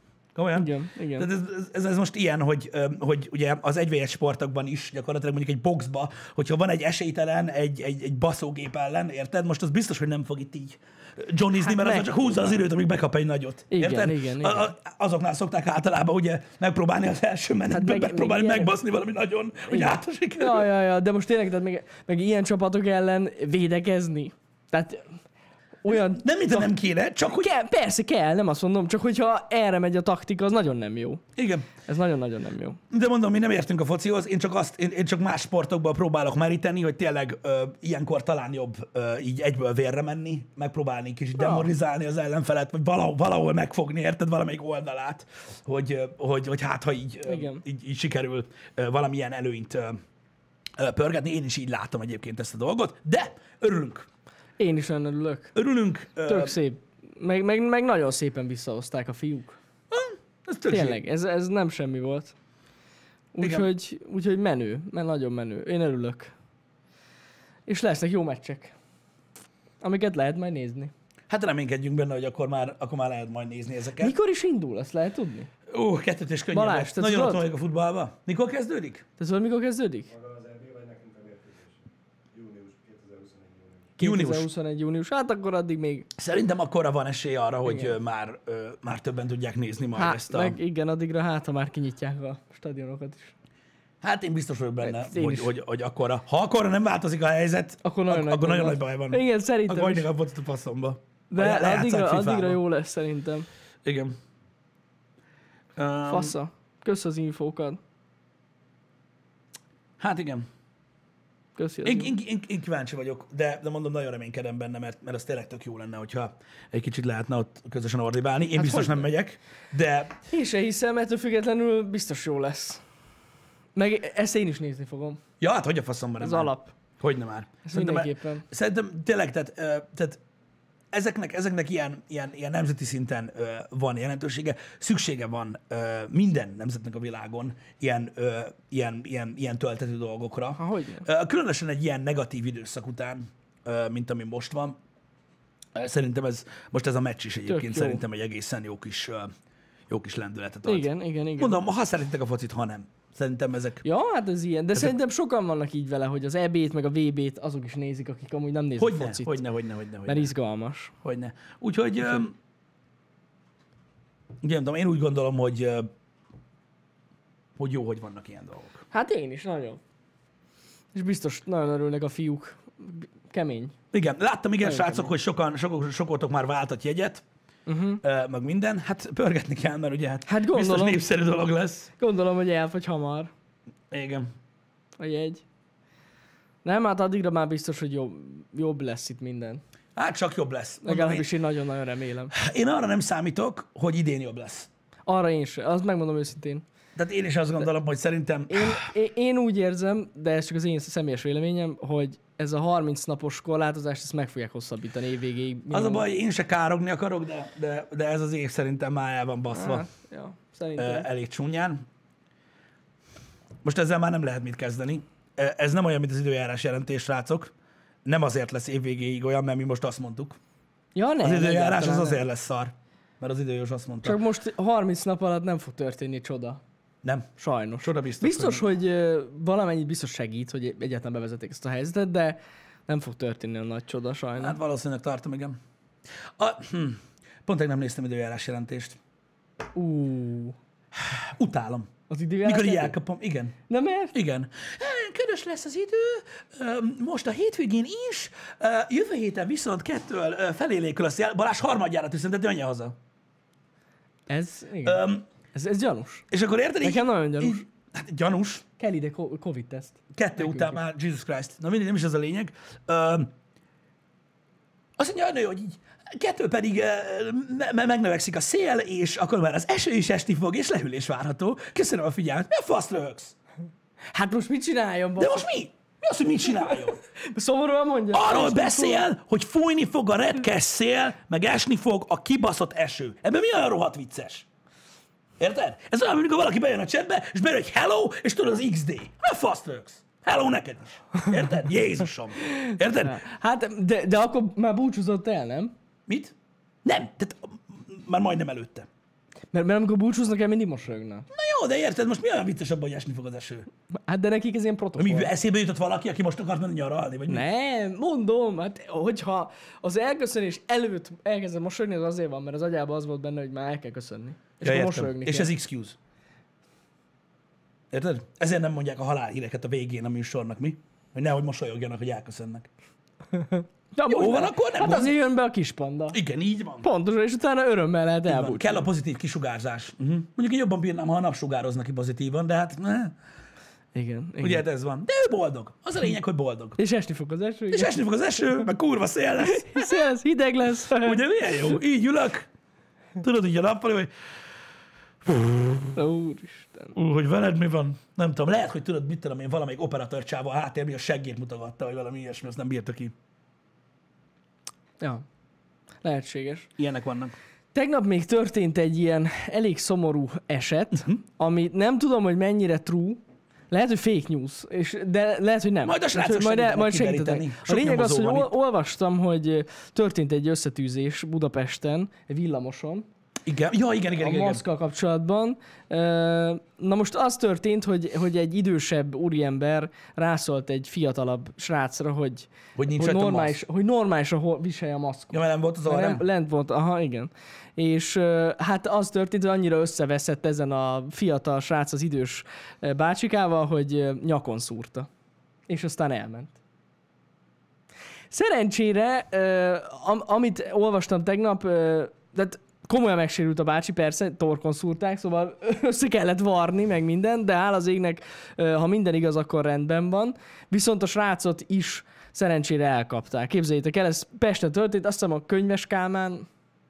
Komolyan? igen, igen. Tehát ez, ez, ez, most ilyen, hogy, öm, hogy ugye az egyvélyes sportokban is gyakorlatilag mondjuk egy boxba, hogyha van egy esélytelen, egy, egy, egy baszógép ellen, érted? Most az biztos, hogy nem fog itt így johnnizni, Hát mert az meg- csak húzza az időt, amíg bekap egy nagyot. Igen, érted? igen, A, a, azoknál szokták általában ugye megpróbálni az első menetben, hát meg, meg- meg megpróbálni ilyenek- megbaszni valami nagyon, hogy hát a sikerül. Ja, ja, ja, de most tényleg, tehát meg, meg ilyen csapatok ellen védekezni. Tehát olyan... Nem, mint nem kéne, csak hogy... Kell, persze kell, nem azt mondom, csak hogyha erre megy a taktika, az nagyon nem jó. Igen. Ez nagyon-nagyon nem jó. De mondom, mi nem értünk a focihoz, én csak, azt, én, én csak más sportokban próbálok meríteni, hogy tényleg ö, ilyenkor talán jobb ö, így egyből vérre menni, megpróbálni kicsit demoralizálni az ellenfelet, vagy valahol, valahol megfogni, érted, valamelyik oldalát, hogy, ö, hogy, hogy hát, ha így, ö, Igen. így, így sikerül ö, valamilyen előnyt ö, ö, pörgetni. Én is így látom egyébként ezt a dolgot, de örülünk. Én is nagyon örülök. Örülünk. Ö, Tök szép. Meg, meg, meg nagyon szépen visszahozták a fiúk. ez tök Tényleg, ez, ez nem semmi volt. Úgyhogy, úgyhogy menő, mert nagyon menő. Én örülök. És lesznek jó meccsek, amiket lehet majd nézni. Hát reménykedjünk benne, hogy akkor már, akkor már lehet majd nézni ezeket. Mikor is indul, azt lehet tudni? Ó, kettőt és könnyebb. Balázs, Balázs, te Nagyon tudod? ott vagyok a futballba. Mikor kezdődik? Te tudod, mikor kezdődik? Maga az EB, vagy nekünk a mérkőzés? Június, 2021 június. Június. 2021 június. Hát akkor addig még. Szerintem akkora van esély arra, hogy Igen. ö, már, ö, már többen tudják nézni majd Hát, ezt a... meg igen, addigra hát, ha már kinyitják a stadionokat is. Hát én biztos vagyok benne, Hát én hogy, is. hogy, hogy akkora. Ha akkora nem változik a helyzet, Akkor nagyon, ak- akkor nagy, nagyon nagy baj van. Igen, szerintem Akkor is. addig a focit a passzomba. De Le- lejátszák addigra, FIFA-ba. addigra jó lesz szerintem. Igen. Öm, Fasza. Kösz az infókat. hát igen. Köszi az Én, infókat. én, én, én kíváncsi vagyok, de, de mondom, nagyon reménykedem benne, mert, mert az tényleg tök jó lenne, hogyha egy kicsit lehetne ott közösen ordibálni. Én hát biztos hogyne. nem megyek, de Én se hiszem, ettől függetlenül biztos jó lesz. Meg ezt én is nézni fogom. ja, hát hogy a faszomban nem Az már? alap. Hogyne már. Ez Szerintem- mindenképpen. Szerintem tényleg, tehát, ö, tehát ezeknek, ezeknek ilyen, ilyen, ilyen nemzeti szinten ö, van jelentősége. Szüksége van ö, minden nemzetnek a világon ilyen, ö, ilyen, ilyen, ilyen töltető dolgokra. Ha hogy nem. Ö, Különösen egy ilyen negatív időszak után, ö, mint ami most van. Ö, Szerintem ez, most ez a meccs is egyébként jó. szerintem egy egészen jó kis, ö, jó kis lendületet ad. Igen, igen, igen. Mondom, ha szeretitek a focit, ha nem. Szerintem ezek... Ja, hát ez ilyen. De szerintem sokan vannak így vele, hogy az EB-t, meg a VB-t azok is nézik, akik amúgy nem nézik Hogyne, focit. hogyne, hogyne, hogyne, hogyne. Mert izgalmas. Hogyne. Úgyhogy, öm, ugye nem tudom, én úgy gondolom, hogy, ö, hogy jó, hogy vannak ilyen dolgok. Hát én is, nagyon. És biztos nagyon örülnek a fiúk. Kemény. Igen, láttam, igen, Nagyon srácok, hogy sokan, sok, sokoltok már váltott jegyet, Uh-huh. ö, meg minden. Hát pörgetni kell, mert ugye hát, Hát biztos gondolom. népszerű dolog lesz. Gondolom, hogy elfogy hamar Igen. a jegy. Nem, hát addigra már biztos, hogy jobb, jobb lesz itt minden. Hát csak jobb lesz. Mondom, én, Legalábbis én nagyon-nagyon remélem. én arra nem számítok, hogy idén jobb lesz. Arra én sem, azt megmondom őszintén. Tehát én is azt gondolom, hogy szerintem Én, én, én úgy érzem, de ez csak az én személyes véleményem, hogy ez a 30 napos korlátozást ezt meg fogják hosszabbítani évvégéig. az a minimum. baj, én se károgni akarok, de, de, de ez az év szerintem már el van baszva. Hát, ja, Ö, szerintem. elég csúnyán. Most ezzel már nem lehet mit kezdeni. Ö, Ez nem olyan, mint az időjárás jelentés, srácok. Nem azért lesz évvégéig olyan, mert mi most azt mondtuk. Ja, nem, Az időjárás az egyáltalán azért nem. lesz szar. Mert az időjós azt mondta. Csak most 30 nap alatt nem fog történni csoda. Nem. Sajnos. Csoda biztos. Biztos, hogy ö, valamennyit biztos segít, hogy egyáltalán bevezetik ezt a helyzetet, de nem fog történni a nagy csoda, nem. sajnos. Hát valószínűleg tartom, igen. A, hm, pont tegnap néztem időjárás jelentést. Hát, Ú, Utálom. az Mikor időjárás. így elkapom, igen. Nem miért? Igen. Ködös lesz az idő, öm, most a hétvégén is, ö, jövő héten viszont kettől ö, felélékül a szél. Balázs harmadjára tüszentett, menjen haza. Ez, igen. Öm, Ez, ez gyanús. és akkor érted? így- Nekem nagyon gyanús. így- Hát gyanús. Kell ide co- Covid-teszt. Kettő Nekünk után is. már Jesus Christ. Na mindegy, nem is ez a lényeg. Öm, azt mondja a nő, hogy így kettő pedig ö, me- me- megnövekszik a szél, és akkor már az eső is esni fog, és lehűlés várható. Köszönöm a figyelmet. Mi a fasz röhögsz? Hát most mit csináljon? De De... most mi? Mi az, hogy mit csináljon? Szomorúan mondja. Arról Most beszél, hogy fújni fog a repkes szél, meg esni fog a kibaszott eső. Ebben mi olyan rohadt vicces? Érted? Ez olyan, amikor valaki bejön a csetbe, és bejön egy hello, és tudod az XD. Ne fasz röksz. Hello neked is. Érted? Jézusom. Érted? Hát, de, de akkor már búcsúzott el, nem? Mit? Nem. Tehát, már majdnem előtte. Mert, mert amikor búcsúznak el, mindig mosolyognak. Na jó, de érted, most mi olyan vicces abban, hogy esni fog az eső? Hát de nekik ez ilyen Mi protokoll. eszébe jutott valaki, aki most akart menni nyaralni, vagy mi? Nem, mondom, hát hogyha az elköszönés előtt elkezdem mosolyogni, az azért van, mert az agyában az volt benne, hogy már el kell köszönni. És Ja, akkor értem. mosolyogni És kell. ez excuse. Érted? Ezért nem mondják a halálhíreket a végén a műsornak, mi? Hogy nehogy mosolyogjanak, hogy elköszönnek. De Jó most van, már- akkor nem Hát gond. azért jön be a kis panda. Igen, így van. Pontosan, és utána örömmel lehet Van. elbúcsúzni. Kell a pozitív kisugárzás. Uh-huh. Mondjuk én jobban bírnám, ha a nap sugározna ki pozitívan, de hát ne. Igen, igen. ugye hát ez van. De ő boldog. Az a lényeg, hogy boldog. És esni fog az eső. És esni fog az eső, meg kurva szél lesz. Szélsz, hideg lesz. Ugye milyen jó? Így ülök. Tudod, így a nappal, hogy Úristen. ú, hogy veled mi van? Nem tudom, lehet, hogy tudod, mit tudom én, valamelyik operatőr csáva a háttér, mi a seggét mutogatta, vagy valami ilyesmi, azt nem bírta ki. Ja. Lehetséges. Ilyenek vannak. Tegnap még történt egy ilyen elég szomorú eset, Mhm. uh-huh. ami nem tudom, hogy mennyire true, lehet, hogy fake news, és, de lehet, hogy nem. Majd a srácok Úgyhogy majd, segítenek majd segítetek. kideríteni. A Sok lényeg az, hogy nyomozó van ol- olvastam, hogy ö, történt egy összetűzés Budapesten, egy villamoson, Igen, ja, igen, igen, a igen. igen. maszkkal kapcsolatban. Ö, Na most az történt, hogy, hogy egy idősebb úriember rászólt egy fiatalabb srácra, hogy, Hogy nincs hogy, rajta normális, maszk. hogy normális, ahol viselje a maszkot. Ja, mert nem volt az arra. Nem, lent volt, aha, igen. És ö, hát az történt, hogy annyira összeveszett ezen a fiatal srác az idős ö, bácsikával, hogy ö, nyakon szúrta. És aztán elment. Szerencsére, ö, am- amit olvastam tegnap, ö, tehát komolyan megsérült a bácsi, persze, torkon szúrták, szóval össze kellett varni, meg minden, de áll az égnek, ö, ha minden igaz, akkor rendben van. Viszont a srácot is szerencsére elkapták. Képzeljétek el, ez Pesten történt, azt hiszem a könyves Kálmán